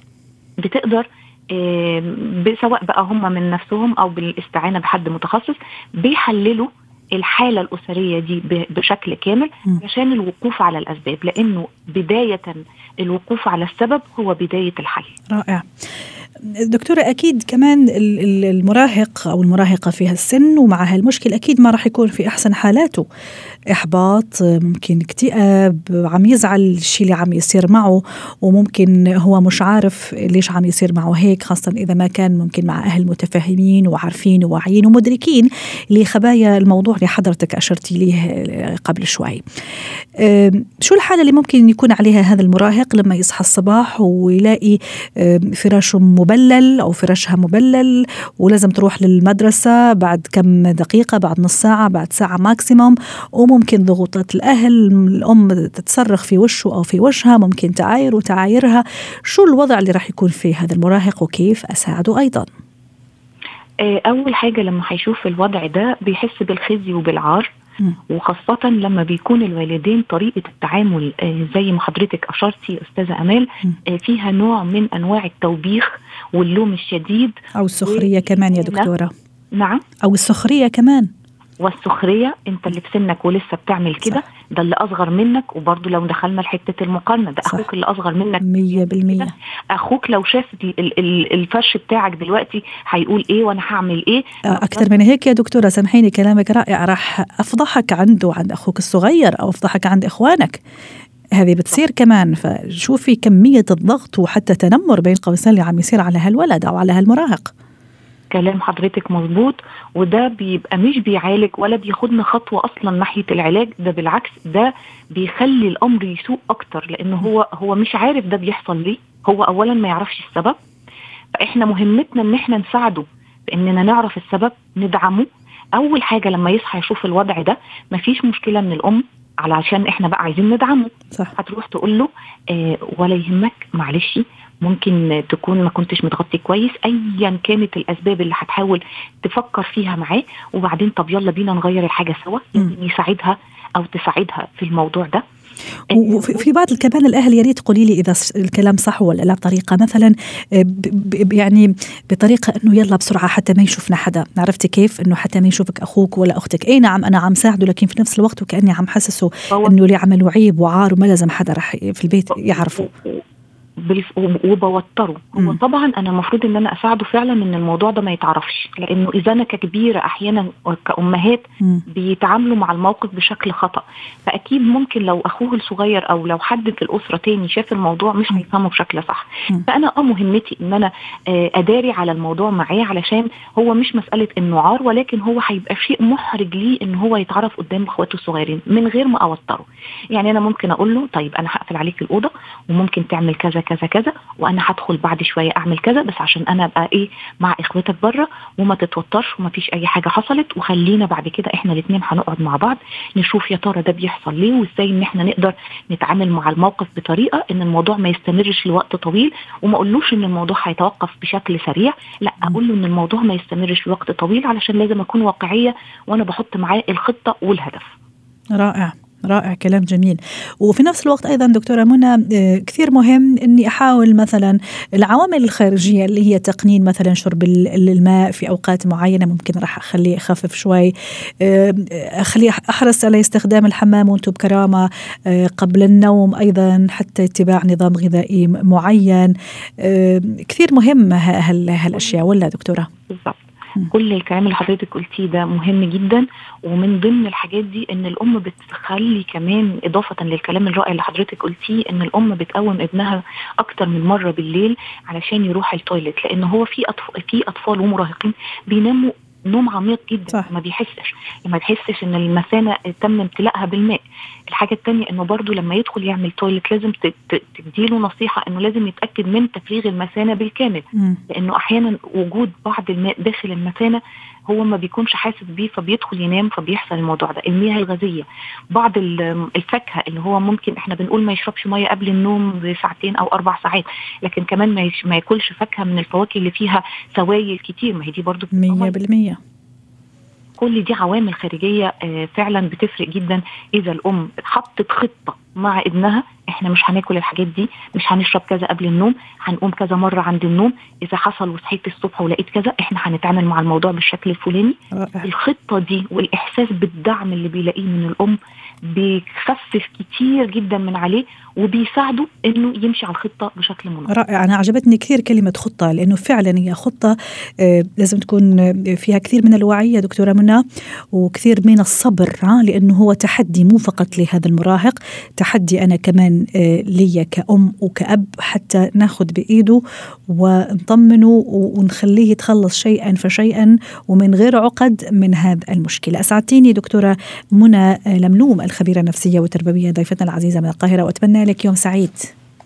بتقدر سواء بقى هم من نفسهم أو بالإستعانة بحد متخصص بيحللوا الحالة الأسرية دي بشكل كامل عشان الوقوف على الأسباب لأنه بداية الوقوف على السبب هو بداية الحل. رائع. دكتورة أكيد كمان المراهق أو المراهقة في هالسن ومع هالمشكل أكيد ما راح يكون في أحسن حالاته. إحباط ممكن اكتئاب عم يزعل الشيء اللي عم يصير معه وممكن هو مش عارف ليش عم يصير معه هيك خاصة إذا ما كان ممكن مع أهل متفاهمين وعارفين وواعيين ومدركين لخبايا الموضوع اللي حضرتك أشرتي ليه قبل شوي. شو الحالة اللي ممكن يكون عليها هذا المراهق لما يصحى الصباح ويلاقي فراشه مبلل أو فراشها مبلل ولازم تروح للمدرسة بعد كم دقيقة بعد نص ساعة بعد ساعة ماكسيموم وممكن ضغوطات الأهل الأم تتصرخ في وشه أو في وجهها ممكن تعاير وتعايرها. شو الوضع اللي راح يكون فيه هذا المراهق وكيف أساعده أيضا؟ أول حاجة لما هيشوف الوضع ده بيحس بالخزي وبالعار. وخاصة لما بيكون الوالدين طريقة التعامل زي ما حضرتك أشرتي أستاذة أمال فيها نوع من أنواع التوبيخ واللوم الشديد. أو السخرية كمان يا دكتورة. نعم. أو السخرية كمان. والسخرية أنت اللي في سنك ولسه بتعمل كده. ده اللي أصغر منك وبرده لو دخلنا لحتة المقارنة ده أخوك اللي أصغر منك. 100% أخوك لو شاف الفرش بتاعك دلوقتي هيقول إيه وأنا هعمل إيه؟ أكثر من هيك يا دكتورة سامحيني كلامك رائع. راح أفضحك عنده عند أخوك الصغير أو أفضحك عند إخوانك. هذه بتصير كمان فشوفي كمية الضغط وحتى تنمر بين قوسين اللي عم يصير على هالولد أو على هالمراهق. كلام حضرتك مظبوط وده بيبقى مش بيعالج ولا بياخدنا خطوة أصلا ناحية العلاج ده بالعكس ده بيخلي الأمر يسوء أكتر لأن هو هو مش عارف ده بيحصل ليه هو اولا ما يعرفش السبب فإحنا مهمتنا إن إحنا نساعده بإننا نعرف السبب ندعمه. أول حاجة لما يصحى يشوف الوضع ده مفيش مشكلة من الأم علشان إحنا بقى عايزين ندعمه. صح. هتروح تقول له آه ولا يهمك معلش ممكن تكون ما كنتش متغطي كويس ايا كانت الأسباب اللي هتحاول تفكر فيها معاه وبعدين طب يلا بينا نغير الحاجة سوا يساعدها أو تساعدها في الموضوع ده. وفي بعض كمان الأهل يا ريت قولي لي إذا الكلام صح ولا لا بطريقة. مثلا يعني بطريقة إنه يلا بسرعة حتى ما يشوفنا حدا. عرفتي كيف؟ إنه حتى ما يشوفك أخوك ولا أختك. أي نعم أنا عم ساعده لكن في نفس الوقت وكأني عم حسسه إنه اللي عمله عيب وعار وما لازم حدا رح في البيت يعرفه. وبوتره. هو طبعا أنا المفروض إن أنا أساعده فعلا إن الموضوع ده ما يتعرفش لأنه إذا أنا ككبيرة أحيانا كأمهات بيتعاملوا مع الموقف بشكل خطأ. فأكيد ممكن لو أخوه الصغير أو لو حد في الأسرة تاني شاف الموضوع مش هيفهمه بشكل صح. فأنا آه مهمتي إن أنا آه، أداري على الموضوع معاه علشان هو مش مسألة انه عار ولكن هو هيبقى شيء محرج ليه إن هو يتعرف قدام أخواته الصغيرين من غير ما أوتره. يعني أنا ممكن أقول له طيب أنا هقفل عليك الأوضة وممكن تعمل كذا كذا كذا وأنا هدخل بعد شوية أعمل كذا بس عشان أنا أبقى إيه مع إخواتك بره وما تتوترش وما فيش أي حاجة حصلت وخلينا بعد كده إحنا الاثنين هنقعد مع بعض نشوف يا ترى ده بيحصل ليه وإزاي إن إحنا نقدر نتعامل مع الموقف بطريقة إن الموضوع ما يستمرش لوقت طويل وما أقولوش إن الموضوع هيتوقف بشكل سريع لأ أقول له إن الموضوع ما يستمرش لوقت طويل علشان لازم أكون واقعية وأنا بحط معاه الخطة والهدف. رائع. رائع كلام جميل. وفي نفس الوقت أيضا دكتورة منى آه، كثير مهم إني أحاول مثلا العوامل الخارجية اللي هي تقنين مثلا شرب الماء في أوقات معينة ممكن راح أخليه يخفف شوي. آه، أخليه أحرص على استخدام الحمام وأنتم بكرامة. آه، قبل النوم أيضا حتى اتباع نظام غذائي معين. كثير مهمة هالأشياء ولا دكتورة؟ بالضبط. كل الكلام اللي حضرتك قلتيه ده مهم جدا ومن ضمن الحاجات دي إن الأم بتخلي كمان إضافة للكلام الرائع اللي حضرتك قلتيه إن الأم بتقوم ابنها أكتر من مرة بالليل علشان يروح التويليت لأن هو في اطفال في أطفال ومراهقين بيناموا نوم عميق جدا صح. ما بيحسش ما بيحسش إن المثانة تم امتلاءها بالماء الحاجة الثانية إنه برضو لما يدخل يعمل تويلت لازم تديله نصيحة إنه لازم يتأكد من تفريغ المثانة بالكامل م. لأنه أحيانا وجود بعض الماء داخل المثانة هو ما بيكونش حاسس بيه فبيدخل ينام فبيحصل الموضوع ده. المياه الغازية بعض الفاكهة اللي هو ممكن إحنا بنقول ما يشربش ميه قبل النوم بساعتين أو أربع ساعات لكن كمان ما, ياكلش فاكهة من الفواكه اللي فيها سوائل كتير. ما هي دي برضو 100% كل دي عوامل خارجية آه، فعلا بتفرق جدا. إذا الأم حطت خطة مع ابنها إحنا مش هناكل الحاجات دي مش هنشرب كذا قبل النوم هنقوم كذا مرة عند النوم. إذا حصل وصحيت الصبح ولقيت كذا إحنا هنتعامل مع الموضوع بالشكل الفلاني. الخطة دي والإحساس بالدعم اللي بيلاقيه من الأم بيخفف كتير جدا من عليه. وبيساعده إنه يمشي على الخطة بشكل منظم. رائع أنا عجبتني كثير كلمة خطة لأنه فعلا هي خطة آه، لازم تكون فيها كثير من الوعي يا دكتورة منى وكثير من الصبر لأنه هو تحدي مو فقط لهذا المراهق تحدي أنا كمان آه، لي كأم وكأب حتى ناخذ بإيده ونطمنه ونخليه يتخلص شيئا فشيئا ومن غير عقد من هذا المشكلة. أسعدتيني دكتورة منى آه، لملوم الخبيرة النفسية والتربوية ضيفتنا العزيزة من القاهرة لك يوم سعيد.